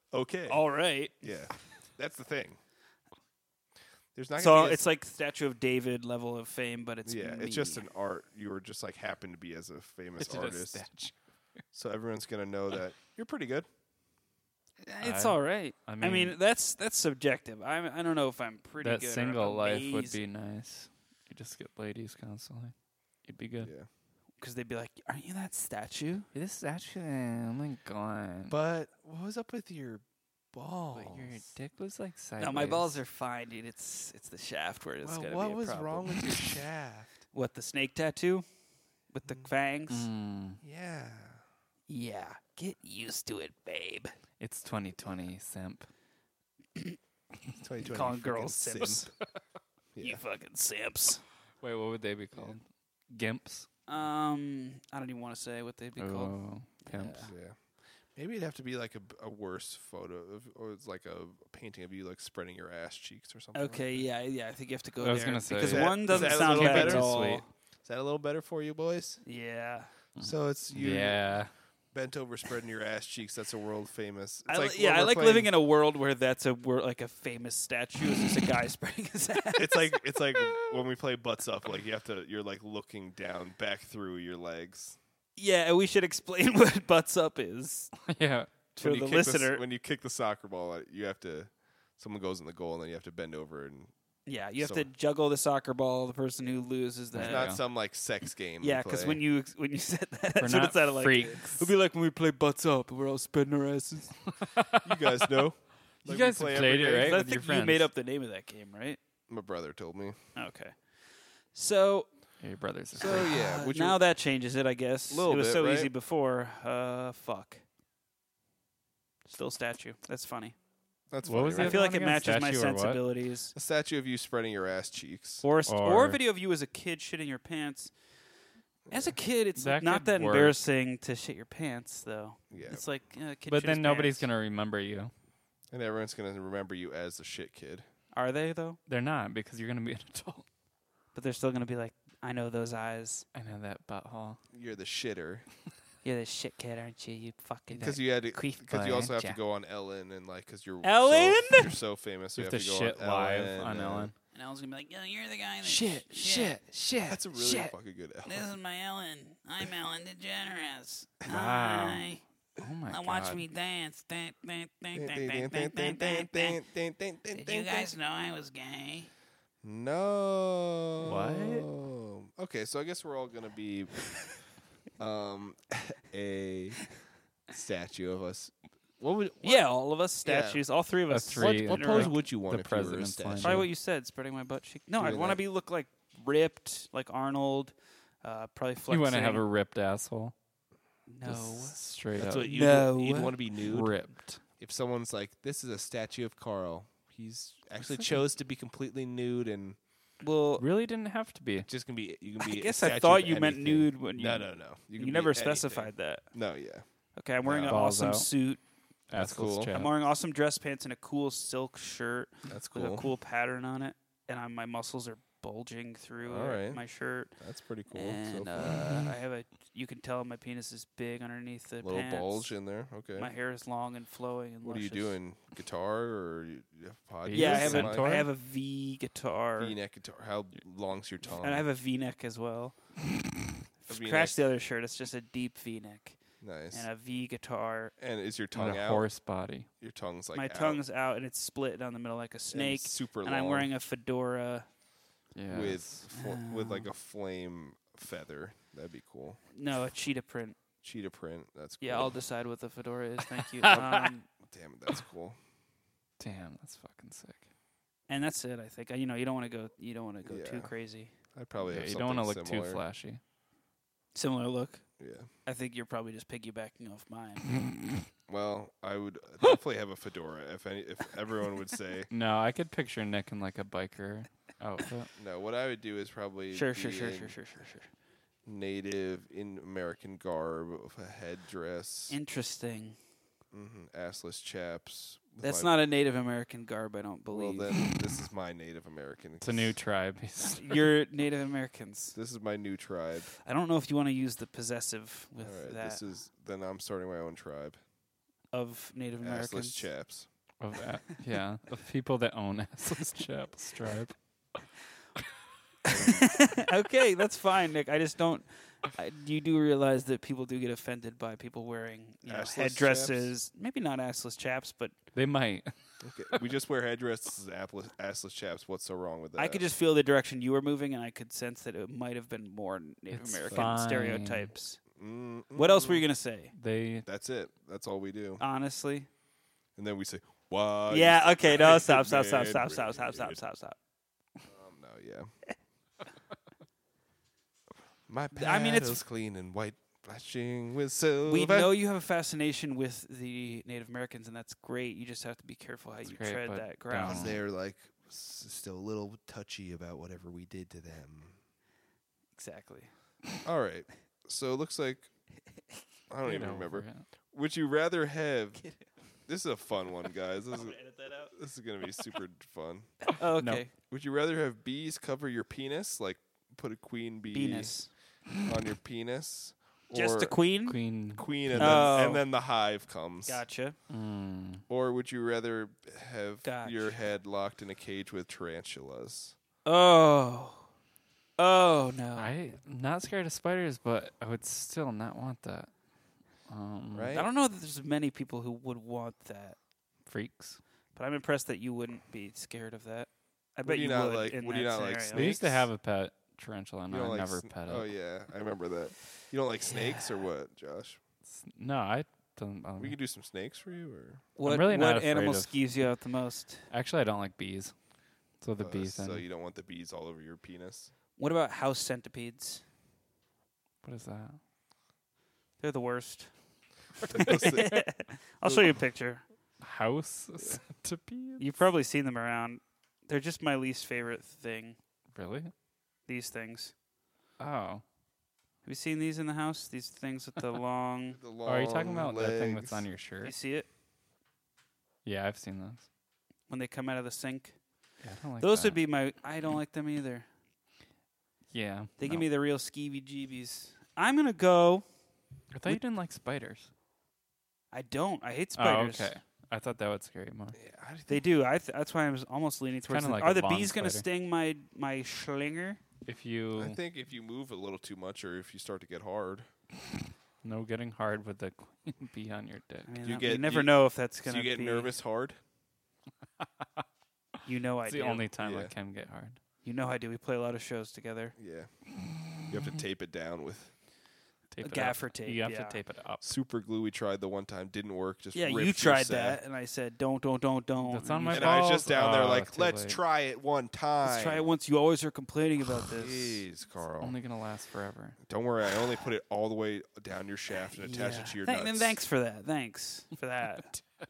Okay. all right. yeah, that's the thing. There's not. So gonna be it's like Statue of David level of fame, but it's yeah, it's just me. an art. You were just like happened to be as a famous It's just a artist, statue. so everyone's gonna know that you're pretty good. Eh, It's I- all right. I I mean, mean- that's that's subjective. I'm, I don't know if I'm pretty That good. or I'm single life would amazing. be nice. You just get ladies constantly. You'd be Yeah, good. because they'd be like, "Aren't you that statue?" This is actually oh my god. but what was up with your balls? But your dick was like sideways. No, my balls are fine, dude. It's it's the shaft where it's Well, gonna be what a was problem. wrong with your shaft? What the snake tattoo with the fangs? Mm, Yeah, Yeah, get used to it, babe. it's 2020, simp. Calling girls simps. You Yeah. fucking simps. Wait, what would they be called? Gimps. Um, I don't even want to say what they'd be called. Oh, pimps. Yeah. Maybe it'd have to be like a, b- a worse photo, of, or it's like a painting of you like spreading your ass cheeks or something. like Okay, that. yeah, yeah. I think you have to go I was there gonna say- because Is that- one is doesn't that a sound little bad at better? all. Sweet. Is that a little better for you, boys? Yeah, So it's you Yeah. bent over, spreading your ass cheeks. That's a world famous. I li- yeah. I like living in a world where that's a wor- like a famous statue is just a guy spreading his ass. It's like it's like when we play butts up. Like you have to, you're like looking down, back through your legs. yeah, and we should explain what butts up is yeah. for when you the kick s- listener. when you kick the soccer ball, uh, you have to. Someone goes in the goal, and then you have to bend over, and yeah, you have so- to juggle the soccer ball. The person who loses It's that. it's Yeah. not some like sex game. we Yeah, because play. when you when you said that, We're that's what not it sounded like. freaks. It'd be like when we play butts up and we're all spreading our asses. you guys know, You Like, we guys play played every it, day. right? I with your think you made friends. up the name of that game, right? my brother told me. Okay. So, Yeah, your brothers. Are So freaks. yeah, uh, would now you, that changes it, I guess. Little it was bit, so right? easy before. Uh, fuck. Still statue. That's funny. that's What funny, was the right? I other feel one like it again? matches my Statue or what? sensibilities. a statue of you spreading your ass cheeks. Or, st- or a Or- video of you as a kid shitting your pants. As a kid, it's That not could that work. embarrassing to shit your pants, though. yeah, It's like uh, kid But shit then his nobody's pants. gonna remember you. and everyone's gonna remember you as the shit kid. Are they though? They're not because you're gonna be an adult. But they're still gonna be like, I know those eyes. I know that butthole. You're the shitter You're the shit kid, aren't you? You fucking. because you had to Queef because you also have to Bunch. go on Ellen and like because you're Ellen? so, you're so famous. You you have to go shit on live Ellen on and- Ellen. And Ellen's gonna be like, Yo, you're the guy. That Shit, shit, shit. That's a really shit. fucking good This Ellen. is my Ellen. I'm Ellen DeGeneres. Wow. Hi. Oh my Now god. watch me dance. Dun, dun, dun, dun, dun, dun, dun, dun, dun. Did you guys Did know I was gay? No. What? Okay, so I guess we're all gonna be um a statue of us. What would what, Yeah, all of us Yeah. statues. All three of us. in three what, what a Interact row. pose would you want the if you were a president's line. statue? Probably what you said, spreading my butt cheek. No, I'd Doing want to that. be look like ripped, like Arnold. Uh, probably flexing. You want to have a ripped asshole? no. Just straight That's up what you No. you'd want to be nude. ripped. if someone's like, "This is a statue of Carl. He's actually chose to be completely nude and Well, Really didn't have to be. just gonna be." You can I be. a guess I statue thought of you meant anything." nude when you- No, no, no. can you be never anything. specified that. No, yeah. Okay, I'm wearing No. an Balls awesome out. suit. That's Assholes cool. chat. I'm wearing awesome dress pants and a cool silk shirt That's with cool. a cool pattern on it, and i my muscles are bulging through All it- right. my shirt. That's pretty cool. so and far. uh, I have a you can tell my penis is big underneath the little pants. bulge in there. Okay. My hair is long and flowing and What are you luscious. doing? Guitar or you you have pod? Are you Yeah, I a have a, centaur? I have a V guitar, V-neck guitar. How long's your tongue? and I have a V-neck as well. V-neck. Crash the other shirt. It's just a deep V-neck nice. and a V guitar. And is your On tongue a out? horse body. Your tongue's like my out tongue's out and it's split down the middle like a and snake. super And, long. I'm wearing a fedora. Yeah. with it's- fl- with Um. like a flame feather. That'd be cool. No, a cheetah print. Cheetah print. That's cool. Yeah, I'll decide what the fedora is. Thank you. Um, Damn, it, that's cool. damn, that's fucking sick. and that's it. I think Uh, you know you don't want to go you don't want to go too Yeah. crazy. I probably Yeah, have you don't want to something look similar. too flashy. Similar look. Yeah. I think you're probably just piggybacking off mine. Well, I would definitely have a fedora if any, if everyone would say No, I could picture Nick in like a biker outfit. no. What I would do is probably sure, sure, be sure, in sure, sure, sure, sure. native in American garb with a headdress, Interesting. mhm, assless chaps. with That's my- not a Native American garb, I don't well. believe. Then this is my Native American. It's a new tribe. He's you're Native Americans. This is my new tribe. I don't know if you want to use the possessive with All right, that this is then I'm starting my own tribe. of Native Americans. Assless chaps. of a- yeah, of people that own assless chaps tribe. okay, that's fine, Nick. I just don't. I, you do realize that people do get offended by people wearing you know, Assless chaps? headdresses. Maybe not assless chaps, but They might. Okay, we just wear headdresses and apples- assless chaps. What's so wrong with that? I could just feel the direction you were moving, and I could sense that it might have been more Native It's American fine. stereotypes. Mm, What else mm. were you gonna say? They That's it. That's all we do. Honestly, And then we say, "Why?" Uh, you yeah. Okay, no, stop, stupid stop, stop, red, stop, stop, stop, red." stop, stop, stop. Um, no, yeah. My I mean, it's- paddle's clean and white, flashing with silver. We know you have a fascination with the Native Americans, and that's great. You just have to be careful how you great, tread but that ground. don't. they're like s- still a little touchy about whatever we did to them. Exactly. All right. So it looks like I don't get even over remember. it. Would you rather have? This is a fun one, guys. This is, Edit that out. this is gonna be super fun. Okay. Would you rather have bees cover your penis, like put a queen bee Venus. on your penis, Just a or queen? Queen. queen, and, then, Oh. and then the hive comes? Gotcha. Mm. Or would you rather have your Gotcha. head locked in a cage with tarantulas? Oh. Oh no. I not scared of spiders, but I would still not want that. Um, Right? I don't know that there's many people who would want that, Freaks. but I'm impressed that you wouldn't be scared of that. I Would bet you you not would like- in would that you not like scenario. We used to Snakes? have a pet tarantula, and You I don't like never sn- pet it. Oh yeah, I remember that. You don't like snakes or what, Josh? S- No, I don't. I don't We know. could do some snakes for you, or What, really not what afraid animal of- skeeves you out the most? Actually, I don't like bees. So the Uh, bees. So thing. you don't want the bees all over your penis. What about house centipedes? What is that? They're the worst. Those thi- I'll show you a picture. House centipede. You've probably seen them around. They're just my least favorite thing. Really? These things. Oh. Have you seen these in the house? These things with the long. the oh are you talking long about that thing that's legs. on your You shirt? see it Yeah, I've seen those. when they come out of the sink. Yeah, I don't like Those that. would be my. I don't like them either. Yeah. They give no. me the real skeevy jeebies. I'm gonna go. I thought you didn't like spiders. I don't. I hate spiders. Oh, okay. I thought that would scare you more. Yeah, I d- They do. I. Th- that's why I was almost leaning towards. kinda them. like Are the a lawn bees gonna spider. sting my my schlinger? If you I think if you move a little too much, or if you start to get hard, no getting hard with the queen bee on your dick. I mean, You that- get- never you- know if that's so gonna. you get be- nervous hard. You know I It's do. the only time I Yeah. can get hard. you know I do. We play a lot of shows together. Yeah, you have to tape it down with Tape it up. gaffer tape, You have yeah. to tape it up. super glue. We tried the one time, didn't work. Just Yeah, you ripped your tried sack. that, and I said, "Don't, don't, don't, don't." That's on you my said, And I was just Balls? down there Oh, like, too let's late. try it one time. Let's try it once. You always are complaining about this. Jeez, Carl. Only gonna last forever. Don't worry, I only put it all the way down your shaft and attached it to your Thank- nuts. and thanks for that. Thanks for that.